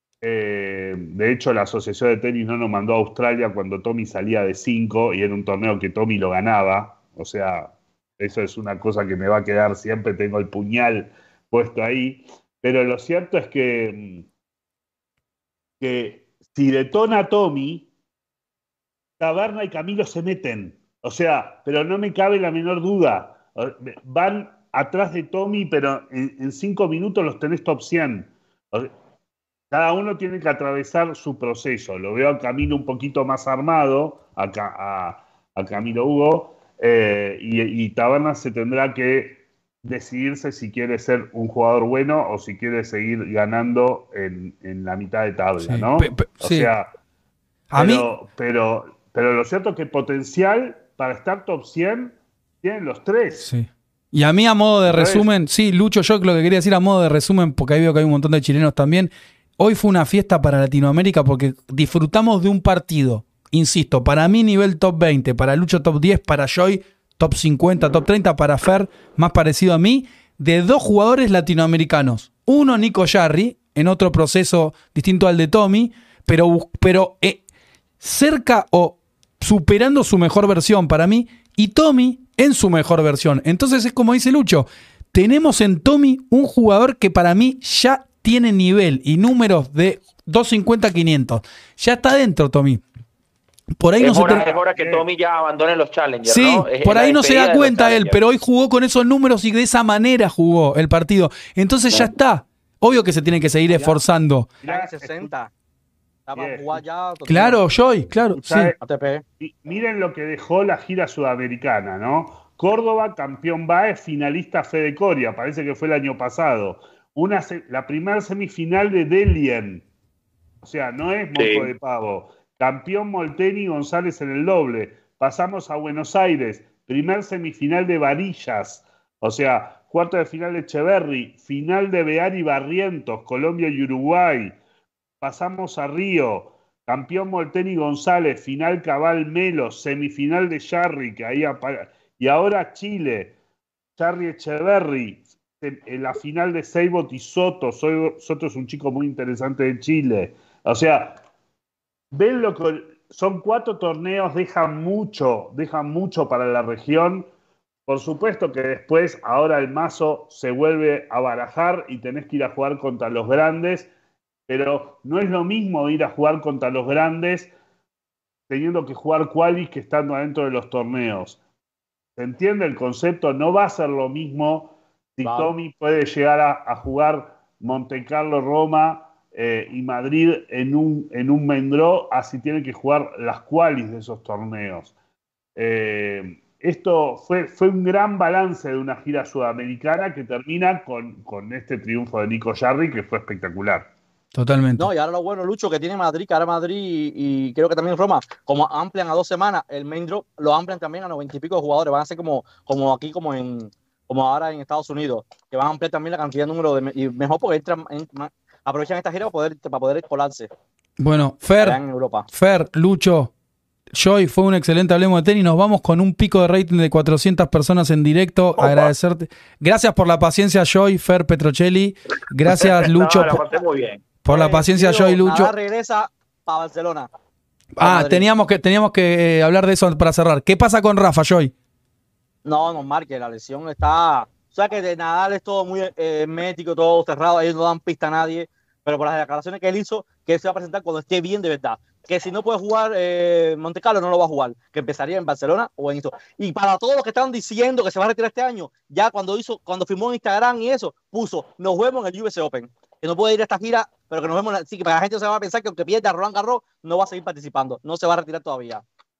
eh, de hecho la Asociación de Tenis no nos mandó a Australia cuando Tommy salía de 5 y era un torneo que Tommy lo ganaba, o sea, eso es una cosa que me va a quedar siempre, tengo el puñal puesto ahí, pero lo cierto es que, si detona Tommy, Taberna y Camilo se meten. O sea, pero no me cabe la menor duda. Van atrás de Tommy, pero en, en cinco minutos los tenés top 100. Cada uno tiene que atravesar su proceso. Lo veo a Camilo un poquito más armado, a, a- a Camilo Hugo, eh, y, y se tendrá que decidirse si quiere ser un jugador bueno o si quiere seguir ganando en, en la mitad de tabla, Sí, ¿no? pe- pe- o sí. sea, a mí, pero, pero, pero lo cierto es que potencial para estar top 100 tienen los tres. Sí. Y a mí, a modo de resumen, sí, Lucho, yo lo que quería decir a modo de resumen, porque ahí veo que hay un montón de chilenos también. Hoy fue una fiesta para Latinoamérica porque disfrutamos de un partido. Insisto, para mí nivel top 20, para Lucho top 10, para Joy top 50, top 30, para Fer, más parecido a mí, de dos jugadores latinoamericanos. Uno, Nico Jarry, en otro proceso distinto al de Tommy, pero, pero eh, cerca o superando su mejor versión para mí y Tommy en su mejor versión. Entonces es como dice Lucho, tenemos en Tommy un jugador que para mí ya tiene nivel y números de 250-500. Ya está dentro Tommy. Por ahí no Es se hora, te- es hora que Tommy ya abandone los challengers, Sí, por ahí no se da cuenta él, pero hoy jugó con esos números y de esa manera jugó el partido. Entonces ya está. Obvio que se tiene que seguir esforzando. Ya en 60. Estaba Bien. jugando ya. Claro, Joy, claro. Sí. Y miren lo que dejó la gira sudamericana, ¿no? Córdoba, campeón Baez, finalista Fede Coria, parece que fue el año pasado. Una la primera semifinal de Delien, o sea, no es moco Sí. de pavo. Campeón Molteni González en el doble. Pasamos a Buenos Aires, primer semifinal de Varillas, o sea, cuarto de final de Echeverry, final de Bear y Barrientos, Colombia y Uruguay. Pasamos a Río, campeón Molteni González, final Cabal Melo, semifinal de Jarry, que ahí y ahora Chile, Jarry Echeverry, en la final de Seibot y Soto. Soto es un chico muy interesante de Chile. O sea, ven lo que son cuatro torneos, dejan mucho, dejan mucho para la región. Por supuesto que después, ahora el mazo se vuelve a barajar y tenés que ir a jugar contra los grandes, pero no es lo mismo ir a jugar contra los grandes teniendo que jugar qualis que estando adentro de los torneos. ¿Se entiende el concepto? No va a ser lo mismo si. Tommy puede llegar a, a jugar Monte Carlo, Roma eh, y Madrid en un, en un Mendró, así tiene que jugar las qualis de esos torneos. Eh, esto fue, fue un gran balance de una gira sudamericana que termina con, con este triunfo de Nico Jarry, que fue espectacular. Totalmente. No, y ahora lo bueno, Lucho, que tiene Madrid, que ahora Madrid y, y creo que también Roma, como amplian a dos semanas, el main drop lo amplian también a noventa y pico de jugadores. Van a ser como, como aquí, como en como ahora en Estados Unidos, que van a ampliar también la cantidad de número de. Y mejor porque entran, en- ma- aprovechan esta gira para poder, para poder colarse Bueno, Fer, en Europa. Fer, Lucho, Joy, fue un excelente Hablemos de Tenis. Nos vamos con un pico de rating de 400 personas en directo. Opa. Agradecerte. Gracias por la paciencia, Joy, Fer, Petrocelli. Gracias, Lucho, No, la por, pasé muy bien. por la Eh, paciencia, Joy, Lucho. Nadal regresa para Barcelona. Ah, teníamos que, teníamos que eh, hablar de eso para cerrar. ¿Qué pasa con Rafa, Joy? No, no marque, la lesión está. O sea que de Nadal es todo muy eh, hermético, todo cerrado, ellos no dan pista a nadie. Pero por las declaraciones que él hizo, que él se va a presentar cuando esté bien de verdad. Que si no puede jugar eh, Monte Carlo, no lo va a jugar. Que empezaría en Barcelona o en esto. Y para todos los que estaban diciendo que se va a retirar este año, ya cuando hizo, cuando firmó en Instagram y eso, puso, nos vemos en el US Open. Que no puede ir a esta gira, pero que nos vemos. en la- Sí, que para la gente se va a pensar que aunque pierda Roland Garros, no va a seguir participando. No se va a retirar todavía.